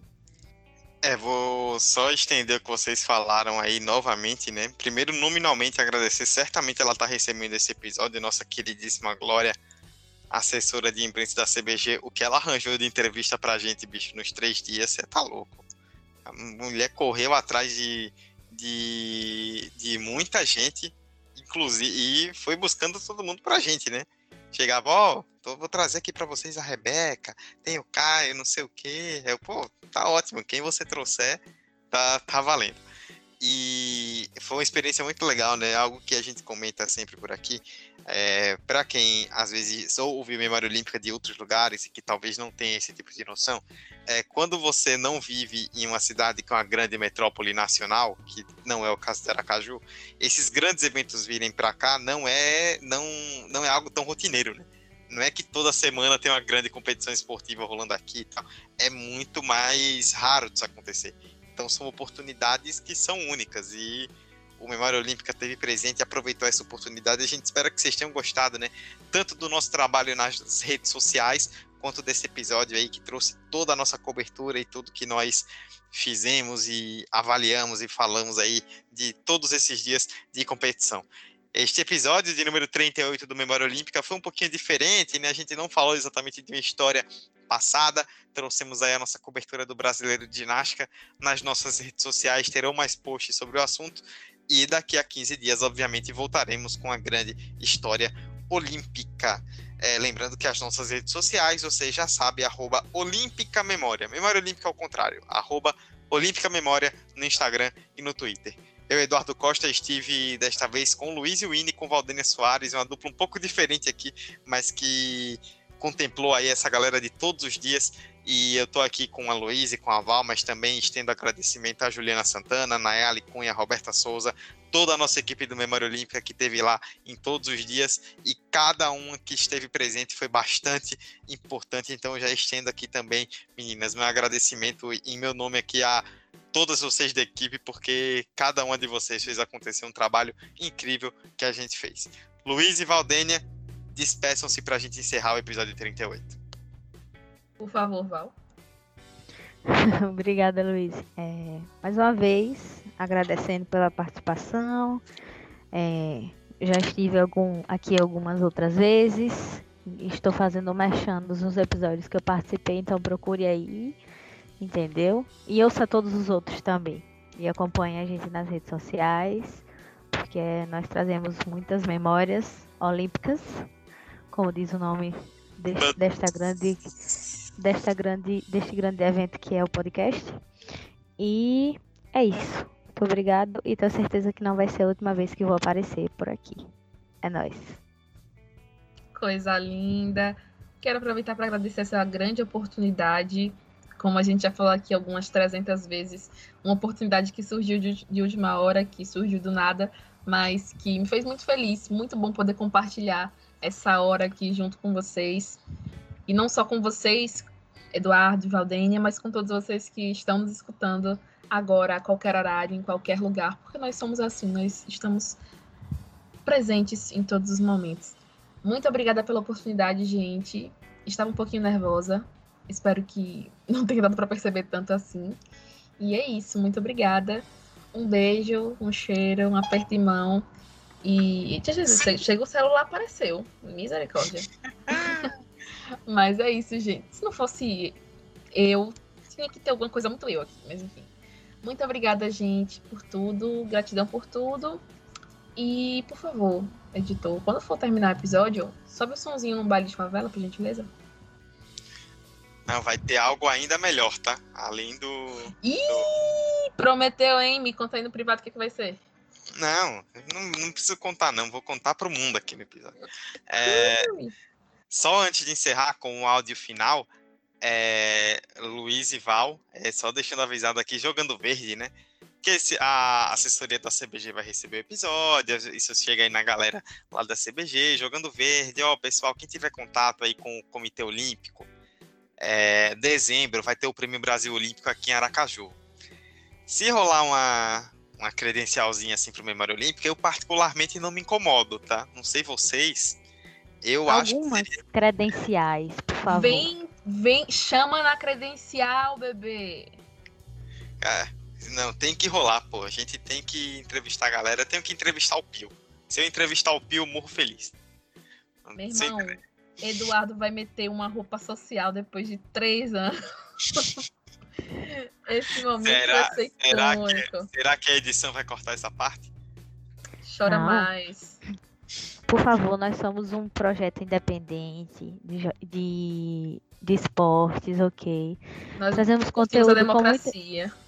É, vou só estender o que vocês falaram aí novamente, né? Primeiro, nominalmente agradecer. Certamente ela tá recebendo esse episódio, nossa queridíssima Glória, assessora de imprensa da CBG. O que ela arranjou de entrevista pra gente, bicho, nos três dias, você tá louco. A mulher correu atrás de, de, de muita gente, inclusive, e foi buscando todo mundo pra gente, né? Chegava, ó, oh, vou trazer aqui para vocês a Rebeca, tem o Caio, não sei o quê. Eu, pô, tá ótimo, quem você trouxer, tá, tá valendo. E foi uma experiência muito legal, né? Algo que a gente comenta sempre por aqui. É, para quem às vezes ouve memória olímpica de outros lugares e que talvez não tenha esse tipo de noção, é, quando você não vive em uma cidade com uma grande metrópole nacional, que não é o caso de Aracaju, esses grandes eventos virem para cá não é não não é algo tão rotineiro, né? Não é que toda semana tem uma grande competição esportiva rolando aqui, tal. é muito mais raro disso acontecer. Então são oportunidades que são únicas e o Memória Olímpica teve presente e aproveitou essa oportunidade. A gente espera que vocês tenham gostado, né? Tanto do nosso trabalho nas redes sociais, quanto desse episódio aí que trouxe toda a nossa cobertura e tudo que nós fizemos e avaliamos e falamos aí de todos esses dias de competição. Este episódio de número 38 do Memória Olímpica foi um pouquinho diferente, né? A gente não falou exatamente de uma história passada. Trouxemos aí a nossa cobertura do Brasileiro de Ginástica. Nas nossas redes sociais terão mais posts sobre o assunto. E daqui a 15 dias, obviamente, voltaremos com a grande história olímpica. É, lembrando que as nossas redes sociais, você já sabe, arroba Olímpica Memória. Memória Olímpica ao contrário, arroba Olímpica Memória no Instagram e no Twitter. Eu, Eduardo Costa, estive desta vez com Luiz e Winnie, com Valdênia Soares, uma dupla um pouco diferente aqui, mas que contemplou aí essa galera de todos os dias. E eu tô aqui com a Luísa e com a Val, mas também estendo agradecimento a Juliana Santana, Nayali Cunha, Roberta Souza, toda a nossa equipe do Memória Olímpica que esteve lá em todos os dias e cada uma que esteve presente foi bastante importante. Então já estendo aqui também, meninas, meu agradecimento em meu nome aqui a todas vocês da equipe, porque cada uma de vocês fez acontecer um trabalho incrível que a gente fez. Luiz e Valdênia, despeçam-se para a gente encerrar o episódio 38. Por favor, Val. Obrigada, Luiz. É, mais uma vez, agradecendo pela participação. É, já estive algum, aqui algumas outras vezes. Estou fazendo mexendo nos episódios que eu participei, então procure aí, entendeu? E ouça todos os outros também. E acompanhe a gente nas redes sociais, porque nós trazemos muitas memórias olímpicas como diz o nome deste, desta grande desta grande deste grande evento que é o podcast. E é isso. Muito obrigado e tenho certeza que não vai ser a última vez que vou aparecer por aqui. É nóis. Coisa linda. Quero aproveitar para agradecer essa grande oportunidade. Como a gente já falou aqui algumas 300 vezes, uma oportunidade que surgiu de, de última hora, que surgiu do nada, mas que me fez muito feliz. Muito bom poder compartilhar essa hora aqui junto com vocês. E não só com vocês, Eduardo Valdênia, mas com todos vocês que estão nos escutando agora, a qualquer horário, em qualquer lugar, porque nós somos assim, nós estamos presentes em todos os momentos. Muito obrigada pela oportunidade, gente. Estava um pouquinho nervosa. Espero que não tenha dado para perceber tanto assim. E é isso, muito obrigada. Um beijo, um cheiro, um aperto de mão E, Jesus, chega o celular, apareceu. Misericórdia. mas é isso, gente. Se não fosse eu, tinha que ter alguma coisa muito eu aqui, mas enfim. Muito obrigada, gente, por tudo. Gratidão por tudo. E, por favor, editor, quando for terminar o episódio, sobe o somzinho num baile de favela, por gentileza. Não, vai ter algo ainda melhor, tá? Além do. Ih, do... prometeu, hein? Me conta aí no privado o que, que vai ser. Não, não, não preciso contar, não. Vou contar pro mundo aqui no episódio. É, só antes de encerrar com o áudio final, é, Luiz e Val, é, só deixando avisado aqui, jogando verde, né? Que esse, a assessoria da CBG vai receber o episódio, isso chega aí na galera lá da CBG, jogando verde. Ó, pessoal, quem tiver contato aí com o Comitê Olímpico, é, dezembro vai ter o Prêmio Brasil Olímpico aqui em Aracaju. Se rolar uma, uma credencialzinha assim para o Memória Olímpica, eu particularmente não me incomodo, tá? Não sei vocês, eu Algumas acho que credenciais, por favor. Vem, vem, chama na credencial, bebê. É, não, tem que rolar, pô. A gente tem que entrevistar a galera. Eu tenho que entrevistar o Pio. Se eu entrevistar o Pio, eu morro feliz. Meu irmão, Eduardo vai meter uma roupa social depois de três anos. Esse momento será, vai ser será que, será que a edição vai cortar essa parte? Chora Não. mais. Por favor, nós somos um projeto independente de, de, de esportes, ok? Nós Trazemos curtimos a conteúdo com muita, democracia.